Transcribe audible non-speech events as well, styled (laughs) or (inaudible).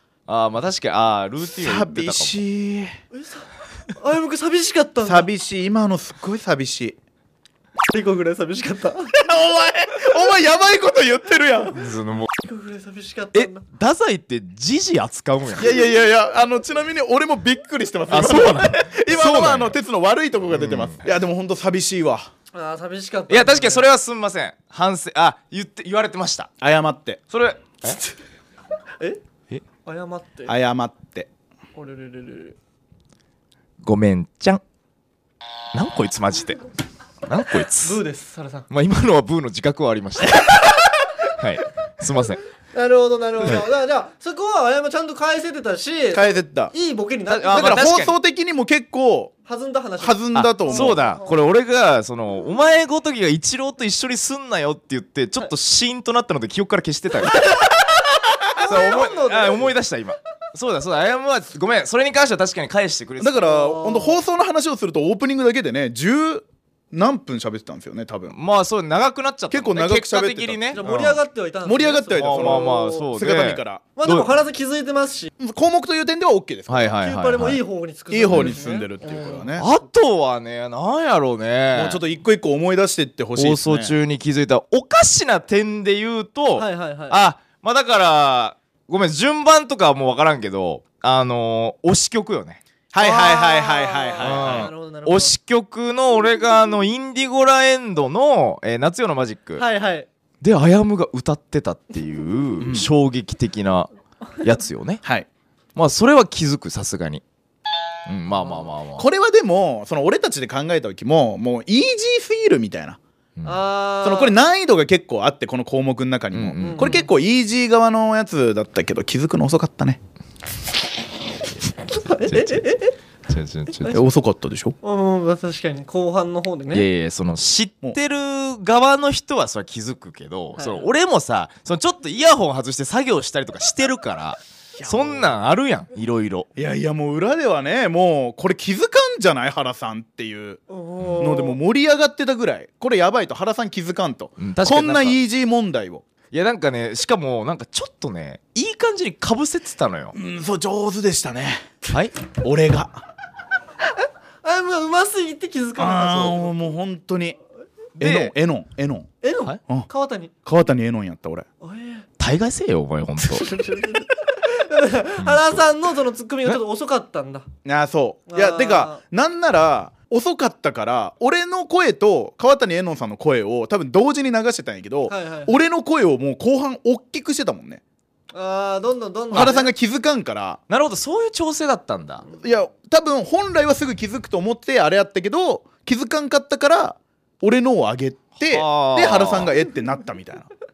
ああまあ確かにああルーティンは言ってたか寂もしいえさあやむくん寂しかったんだ寂しい今のすっごい寂しい1個ぐらい寂しかった1お前お前やばいこと言ってるやんそのもう個ぐらい寂しかったえんだ太宰って時事扱うんやいやいやいやいやあのちなみに俺もびっくりしてますあそうなんや (laughs) 今そのうなんはやあの鉄の悪いとこが出てます、ういやでもほんと寂しいわあー寂しかったいや確かにそれれはすんません反省あ言って言われてました謝ってそれええ謝って謝ってあれれれれれごめんちゃんなんこいつマジでなんこいブつーですサラさんまあ今のはブーの自覚はありました (laughs) はいすんませんなるほどなるほどだからじゃあそこはあやむちゃんと返せてたし変えてったいいボケになってだあだかまからら確か放に送的にも結構弾んだ話弾んだと思うあそうだこれ俺がそのお前ごときが一郎と一緒にすんなよって言ってちょっとシーンとなったので記憶から (laughs) 消してたよそう思本能いであ思い出した今そうだそうだ謝はごめんそれに関しては確かに返してくれてただからあーほんと放送の話をするとオープニングだけでね十何分喋ってたんですよね多分まあそう長くなっちゃったもんね結構長く喋ってた結果的にねじゃあ盛り上がってはいたんですね盛り上がってはいたまあそまあのまあそうね姿見からまあでも原さん気づいてますし項目という点では OK ですはいはキいューはい、はパい、レもいい方に作いい方に進んでるるっていうことはね、あとはねなんやろうねもうちょっと一個一個思い出してってほしい放です、ね、送中に気づいたおかしな点で言うと、はいはいはいあまあだからごめん順番とかはもう分からんけどあのー推し曲よねはいはいはいはいはいはいあーはいなるほどなるほど推し曲の俺があのインディゴラエンドの「えー夏夜のマジック」はいはいであやむが歌ってたっていううん衝撃的なやつよねはいまあそれは気づくさすがにうんまあまあまあまあこれはでもその俺たちで考えた時ももうイージーすぎるみたいなあーそのこれ難易度が結構あってこの項目の中にも、うんうんうんこれ結構イージー側のやつだったけど気づくの遅かったねええええちょちょちょえ遅かったでしょうんまあ確かに後半の方でいやねいやその知ってる側の人はそれは気づくけど、はいその俺もさそのちょっとイヤホン外して作業したりとかしてるからそんなんあるやんいろいろいやいやもう裏ではねもうこれ気づかんじゃない原さんっていうののでもう盛り上がってたぐらいこれやばいと原さん気づかんと、うん確かこにんななんかイージー問題を、いやなんかねしかもなんかちょっとねいい感じにかぶせてたのようんそう上手でしたねはい俺があやむがうますぎて気づかなあかったあもう本当にでエノンエノンエノンえの、はいうん川谷川谷エノンや (laughs) った俺えー大概せえよお前ほんと原さんのそのツッコミがちょっと遅かったんだああそういあやーてかなんなら遅かったから俺の声と川谷絵音さんの声を多分同時に流してたんやけど、はいはいはい俺の声をもう後半大きくしてたもんねあーどんどんどんどん原さんがが気づかんから (laughs) なるほどそういう調整だったんだいや多分本来はすぐ気づくと思ってあれやったけど気づかんかったから俺のを上げてではあ原さんがえってなったみたいな